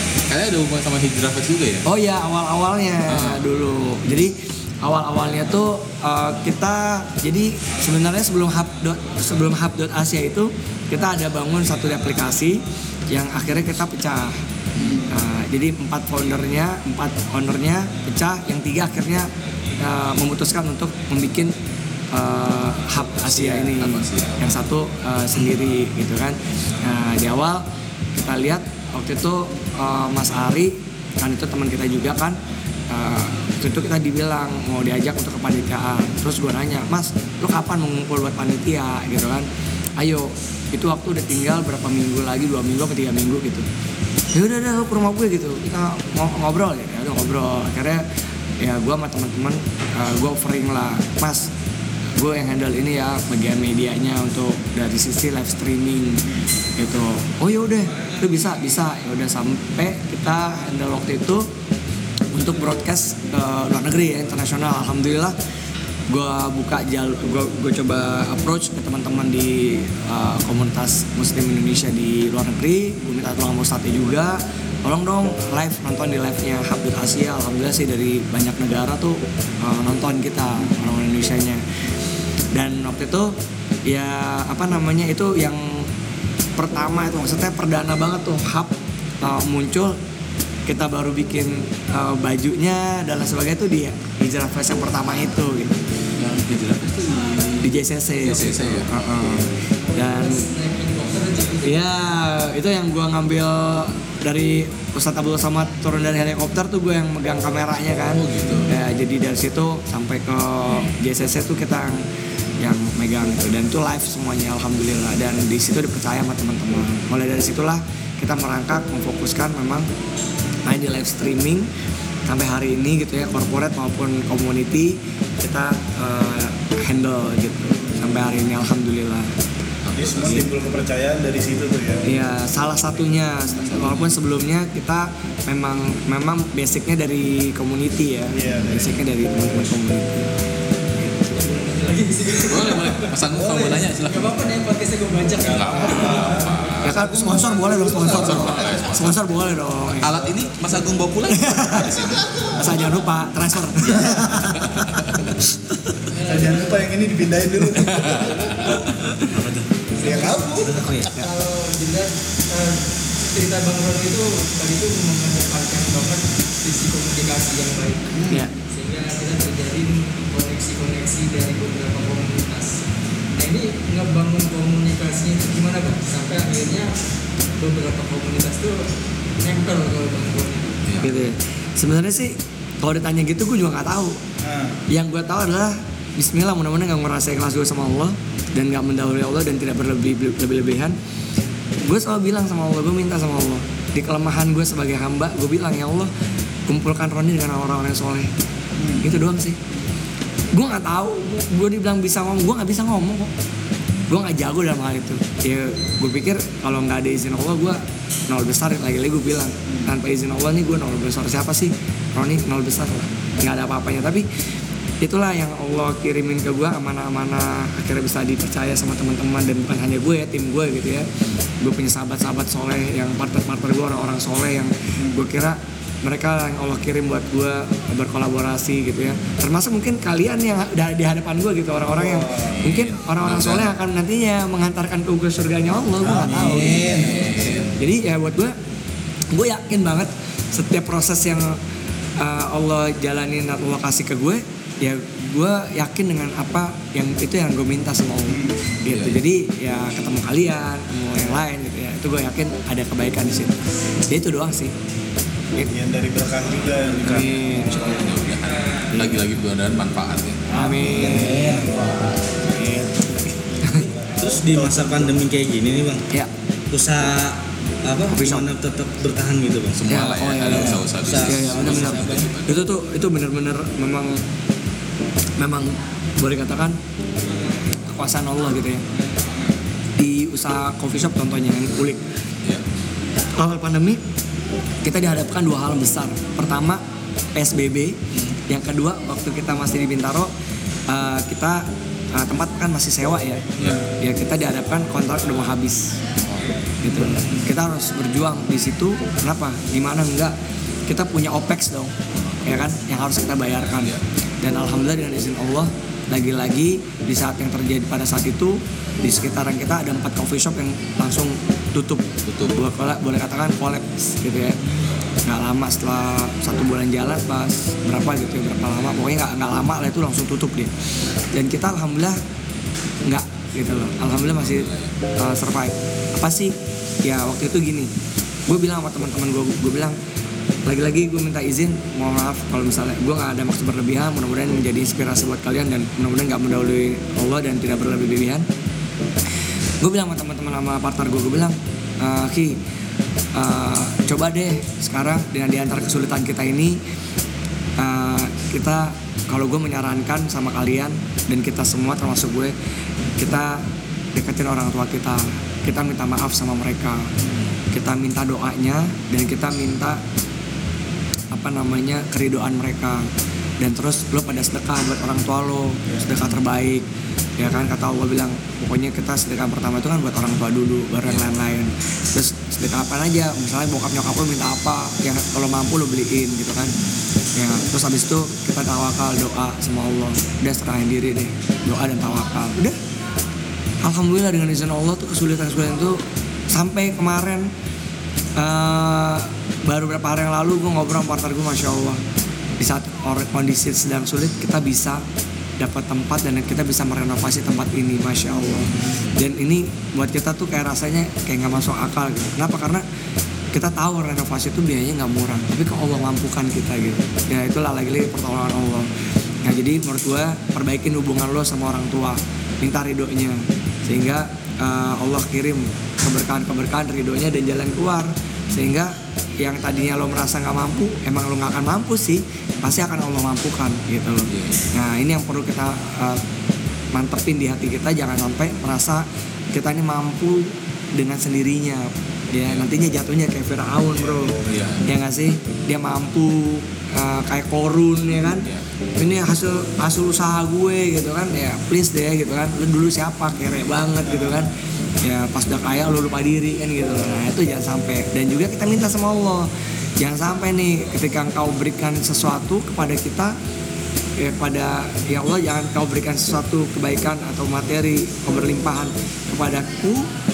kayaknya ada hubungan sama Hijrah Fest juga ya? Oh ya awal-awalnya Ah. dulu. Jadi awal-awalnya tuh uh, kita jadi sebenarnya sebelum hub dot- sebelum hub dot Asia itu kita ada bangun satu aplikasi yang akhirnya kita pecah. Nah, jadi empat foundernya, empat ownernya pecah, yang tiga akhirnya uh, memutuskan untuk membuat uh, hub Asia ini. Hub Asia. Yang satu uh, sendiri gitu kan. Nah, di awal kita lihat waktu itu uh, Mas Ari kan itu teman kita juga kan uh, waktu itu kita dibilang mau diajak untuk kepanitiaan. Terus gue nanya mas lu kapan ngumpul buat panitia? Gitu kan. Ayo itu waktu udah tinggal berapa minggu lagi dua minggu atau tiga minggu gitu. Ya udah deh lu ke rumah gue gitu. Kita ngo- ngobrol ya udah ngobrol. Akhirnya ya gue sama teman-teman uh, gue offering lah mas gue yang handle ini ya bagian medianya untuk dari sisi live streaming gitu. Oh ya udah itu bisa bisa. Ya udah sampai kita handle waktu itu untuk broadcast ke luar negeri ya internasional alhamdulillah. Gue buka jalur gue coba approach ke teman-teman di uh, komunitas muslim Indonesia di luar negeri. Gue minta tolong Ustadznya juga. Tolong dong live nonton di live nya Habib Asia. Alhamdulillah sih dari banyak negara tuh uh, nonton kita orang Indonesia nya dan waktu itu ya apa namanya itu yang pertama itu maksudnya perdana banget tuh hub uh, muncul kita baru bikin uh, bajunya dan lain sebagainya itu di Hijrah Fest yang pertama itu gitu Yang Hijrah Fest di JCC JCC ya? Heeh. dan ya itu yang gua ngambil dari Ustadz Abdul Somad turun dari helikopter tuh gue yang megang kameranya kan Oh, gitu. ya jadi dari situ sampai ke JCC tuh kita yang megang gitu. dan itu live semuanya alhamdulillah dan di situ dipercaya sama teman-teman mulai dari situlah kita merangkak memfokuskan memang main di live streaming sampai hari ini gitu ya corporate maupun community kita eh, handle gitu sampai hari ini alhamdulillah Jadi semua timbul kepercayaan dari situ tuh ya. Iya, salah satunya walaupun sebelumnya kita memang memang basicnya dari community ya. Iya, basicnya dari teman-teman community. Boleh, boleh. Pesan kalau mau nanya Gak silahkan. apa-apa nih podcastnya gue baca Nggak apa-apa. Ya kan sponsor boleh dong sponsor. Sponsor boleh dong. Alat ini Mas Agung bawa pulang. Asal jangan lupa transfer. Jangan lupa yang ini dipindahin dulu. Apa tuh? ya kamu. Iya. kalau dilihat eh, cerita Bang Roni itu tadi itu mengedepankan banget sisi komunikasi yang baik ya. sehingga kita terjalin koneksi-koneksi dari beberapa komunitas. Nah ini ngebangun komunikasinya itu gimana bang? Sampai akhirnya beberapa komunitas tuh nempel kalau bang Roni. Gitu. ya. Sebenarnya sih kalau ditanya gitu gue juga nggak tahu. Nah, Yang gue tahu adalah Bismillah mudah-mudahan gak ngerasain kelas gue sama Allah dan gak mendahului Allah dan tidak berlebih lebih-lebihan. Gue selalu bilang sama Allah, gue minta sama Allah di kelemahan gue sebagai hamba, gue bilang ya Allah kumpulkan Roni dengan orang-orang yang soleh. Itu doang sih. Gue nggak tahu, gue dibilang bisa ngomong, gue nggak bisa ngomong kok. Gue nggak jago dalam hal itu. Ya gue pikir kalau nggak ada izin Allah gue nol besar. Lagi-lagi gue bilang tanpa izin Allah nih gue nol besar. Siapa sih? Roni nol besar lah. Nggak ada apa-apanya. Tapi itulah yang Allah kirimin ke gue amanah-amanah akhirnya bisa dipercaya sama teman-teman. Dan bukan hanya gue ya tim gue gitu ya. Gue punya sahabat-sahabat soleh yang partner-partner gue orang-orang soleh yang gue kira mereka yang Allah kirim buat gue berkolaborasi gitu ya. Termasuk mungkin kalian yang di hadapan gue gitu orang-orang yang mungkin orang-orang soleh akan nantinya mengantarkan ke surganya Allah gue nggak tahu. Jadi ya buat gue gue yakin banget setiap proses yang uh, Allah jalanin atau Allah kasih ke gue ya gue yakin dengan apa yang itu yang gue minta sama Allah gitu. jadi ya ketemu kalian ketemu yang lain gitu ya itu gue yakin ada kebaikan di situ. Jadi itu doang sih yang dari berkah juga yang amin. Lagi-lagi mudah-mudahan manfaat ya. amin Terus di masa pandemi kayak gini nih bang, ya usaha apa shop. gimana tetap bertahan gitu bang? Semua Ya, lah ya, oh, iya, ada iya. usaha-usaha Usaha. bisnis. Iya, iya, benar-benar. Itu tuh itu benar-benar memang memang boleh katakan kekuasaan Allah gitu ya. di usaha coffee shop contohnya yang kulik ya awal pandemi kita dihadapkan dua hal besar. Pertama PSBB, yang kedua waktu kita masih di Bintaro eh, kita eh, tempat kan masih sewa ya. ya Ya kita dihadapkan kontrak udah mau habis. Gitu. Kita harus berjuang di situ. Kenapa? Gimana enggak? Kita punya OPEX dong. Ya kan? Yang harus kita bayarkan. Iya. Dan alhamdulillah dengan izin Allah lagi-lagi di saat yang terjadi pada saat itu di sekitaran kita ada empat coffee shop yang langsung tutup. Tutup. boleh boleh katakan kolaps gitu ya. Nggak lama setelah satu bulan jalan pas berapa gitu ya berapa lama pokoknya nggak nggak lama lah itu langsung tutup dia dan kita alhamdulillah nggak gitu loh. Alhamdulillah masih uh, survive. Apa sih? Ya waktu itu gini gue bilang sama teman-teman gue gue bilang lagi-lagi gue minta izin mohon maaf kalau misalnya gue nggak ada maksud berlebihan mudah-mudahan menjadi inspirasi buat kalian dan mudah-mudahan nggak mendahului Allah dan tidak berlebihan. Gue bilang sama teman-teman sama partner gue gue bilang "Eh, Ki eh, coba deh sekarang dengan diantar kesulitan kita ini eh, kita kalau gue menyarankan sama kalian dan kita semua termasuk gue kita deketin orang tua kita kita minta maaf sama mereka kita minta doanya dan kita minta apa namanya keridoan mereka. Dan terus lo pada sedekah buat orang tua lo sedekah terbaik ya kan? Kata Allah bilang pokoknya kita sedekah pertama itu kan buat orang tua dulu baru yang lain-lain. Terus sedekah apa aja? Misalnya bokap nyokap lo minta apa yang kalau mampu lo beliin gitu kan? Ya terus habis itu kita tawakal doa sama Allah. Udah serahin diri deh. Doa dan tawakal. Udah. Alhamdulillah dengan izin Allah tuh kesulitan-kesulitan itu sampai kemarin eh, baru beberapa hari yang lalu gue ngobrol sama partner gue Masya Allah. Di saat kondisi sedang sulit kita bisa dapat tempat dan kita bisa merenovasi tempat ini Masya Allah. Dan ini buat kita tuh kayak rasanya kayak nggak masuk akal gitu. kenapa? Karena kita tahu renovasi itu biayanya nggak murah tapi kok Allah mampukan kita gitu. Ya itulah lagi-lagi pertolongan Allah. Nah jadi menurut gue perbaikin hubungan lo sama orang tua. Minta ridhonya. Sehingga eh, Allah kirim keberkahan-keberkahan ridhonya dan jalan keluar. Sehingga yang tadinya lo merasa nggak mampu emang lo nggak akan mampu sih pasti akan Allah mampukan gitu. Loh nah ini yang perlu kita eh, mantepin di hati kita jangan sampai merasa kita ini mampu dengan sendirinya. Ya nantinya jatuhnya kayak Firaun bro. Iya. ya nggak sih? Dia mampu uh, kayak korun ya kan? Iya. ini hasil hasil usaha gue gitu kan? Ya please deh gitu kan? Lu dulu siapa? Kere banget gitu kan ya pas udah kaya lu lupa diri kan gitu. Nah itu jangan sampai. Dan juga kita minta sama Allah. Jangan sampai nih ketika engkau berikan sesuatu kepada kita ya pada ya Allah jangan kau berikan sesuatu kebaikan atau materi keberlimpahan kepadaku